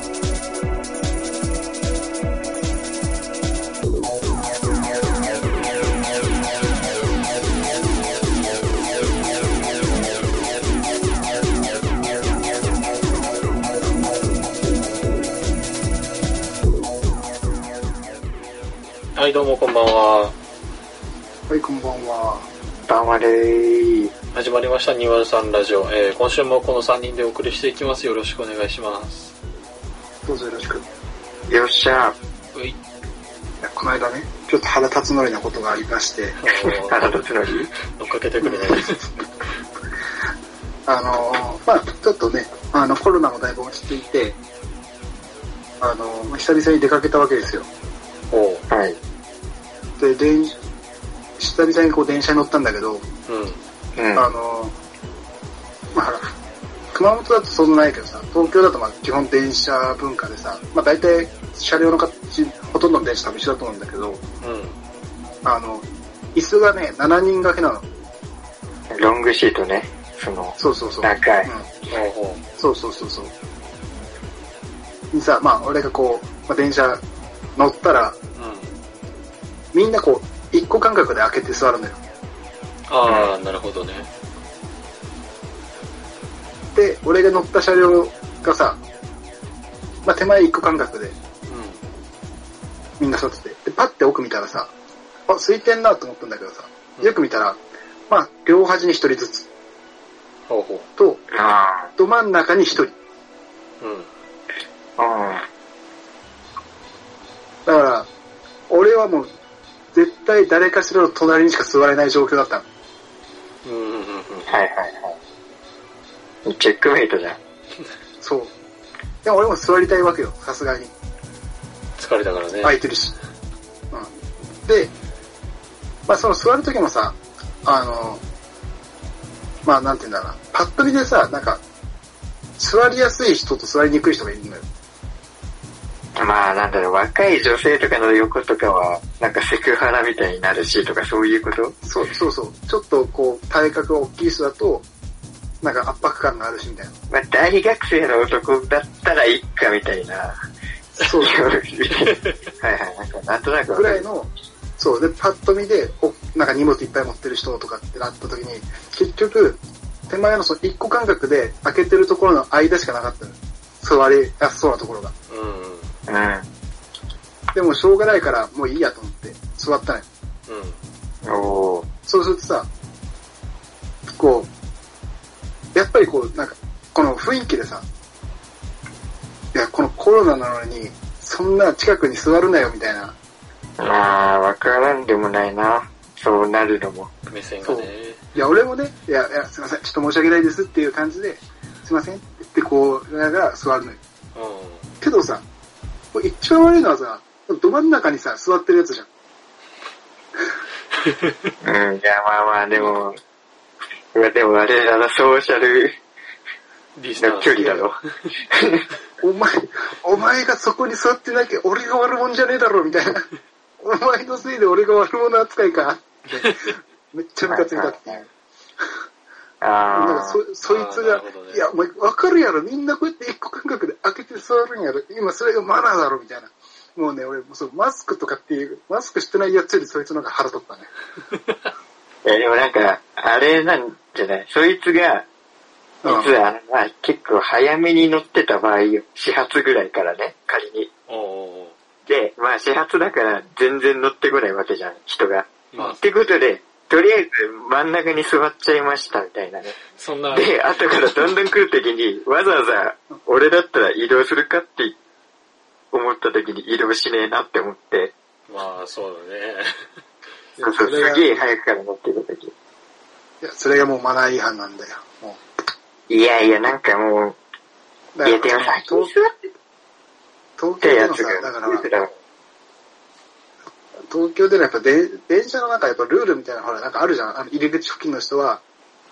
はい、どうもこんばんは。はい、こんばんは。こんばんはでー始まりました、ニワルさんラジオ。えー、今週もこの3人でお送りしていきます。よろしくお願いします。どうぞよろしく。よっしゃうい、いやこの間ね、ちょっと腹立つのりなことがありまして、あ 腹の立つのに乗っかけて くれないです。あのーまあちょっとね、あの、コロナもだいぶ落ち着いて、あのー久々に出かけたわけですよ。おう、はい。で、電、久々にこう電車に乗ったんだけど、うん、うん。あのーまあほら熊本だとそんなないけどさ、東京だとまあ基本電車文化でさ、まあ大体車両の形、ほとんどの電車多分一緒だと思うんだけど、うあの、椅子がね、7人掛けなの。ロングシートね。その、そうそうそう。長いうん。ん、おうおう、そうそうそうそう。にさ、まあ俺がこう、まあ、電車乗ったら、うん。みんなこう、一個間隔で開けて座るのよ。あー、なるほどね。で、俺が乗った車両がさ、まあ手前一個間隔でみんな座ってて、で、パッて奥見たらさ、あ、空いてんなと思ったんだけどさ、よく見たら、まあ両端に一人ずつうん、おうおう、と、あど真ん中に一人。うん。あ、うん。だから、俺はもう、絶対誰かしらの隣にしか座れない状況だったの。うんうんうんうんはいはいはい。チェックメイトじゃん。そう。でも俺も座りたいわけよ、さすがに。疲れたからね。空いてるし。うん。で、まあその座る時もさ、あの、まあなんて言うんだろうな、パッと見でさ、なんか、座りやすい人と座りにくい人がいるのよ。まあなんだろう、若い女性とかの横とかは、なんかセクハラみたいになるしとかそういうことそうそうそう。ちょっとこう、体格が大きい人だと、なんか圧迫感があるしみたいな。まあ大学生の男だったらいっかみたいな。そう。はいはい、なんかなんとなくわぐからるい。の、そう、で、パッと見で、お、なんか荷物いっぱい持ってる人とかってなった時に、結局、手前のその一個間隔で開けてるところの間しかなかったの。座りやすそうなところが。うん、うん。でもしょうがないから、もういいやと思って座ったのよ。うん、おーそうするとさ、こう、やっぱりこう、なんか、この雰囲気でさ、いや、このコロナなのに、そんな近くに座るなよみたいな、まあ、わからんでもないな。そうなるのも。うん。目線がね。いや、俺もね、いや、いや、すいません、ちょっと申し訳ないですっていう感じで、すいませんって言ってこう、ながら座るのよ。うけどさ、これ一番悪いのはさ、ど真ん中にさ、座ってるやつじゃん。うん、いや、まあまあ、でも、うわでもあれだな、ソーシャルん。リスナのー距離だろ。お前、お前がそこに座ってなきゃ俺が悪者じゃねえだろ、みたいな。お前のせいで俺が悪者扱いか。ってめっちゃムカついたっていう。なん あかあ、そ、そいつあーながるほど、ねいや、お前わかるやろ、みんなこうやって一個間隔で開けて座るんやろ、今それがマナーだろ、みたいな。もうね、俺、もうそうマスクとかっていう、マスクしてないやつよりそいつの方が腹取ったね。いやでもなんか、あれなんじゃないそいつが、実うんはあの、まあ、結構早めに乗ってた場合よ。始発ぐらいからね、仮に。おうおうで、まあ始発だから全然乗ってこないわけじゃん、人が。おうまあっ、てことで、とりあえず真ん中に座っちゃいましたみたいなね。そんな、で、後からどんどん来るときに、わざわざ、俺だったら移動するかって思ったときに移動しねえなって思って、まあ、そうだね。そうそう、それがすげえ早くから乗ってたとき。いや、それがもうマナー違反なんだよ。もいやいや、なんかもう。う、いや、でも先に東座って東京たでやのつさ、だから、が、東京でのやっぱで電車の中やっぱルールみたいなほらなんかあるじゃん。あの入り口付近の人は、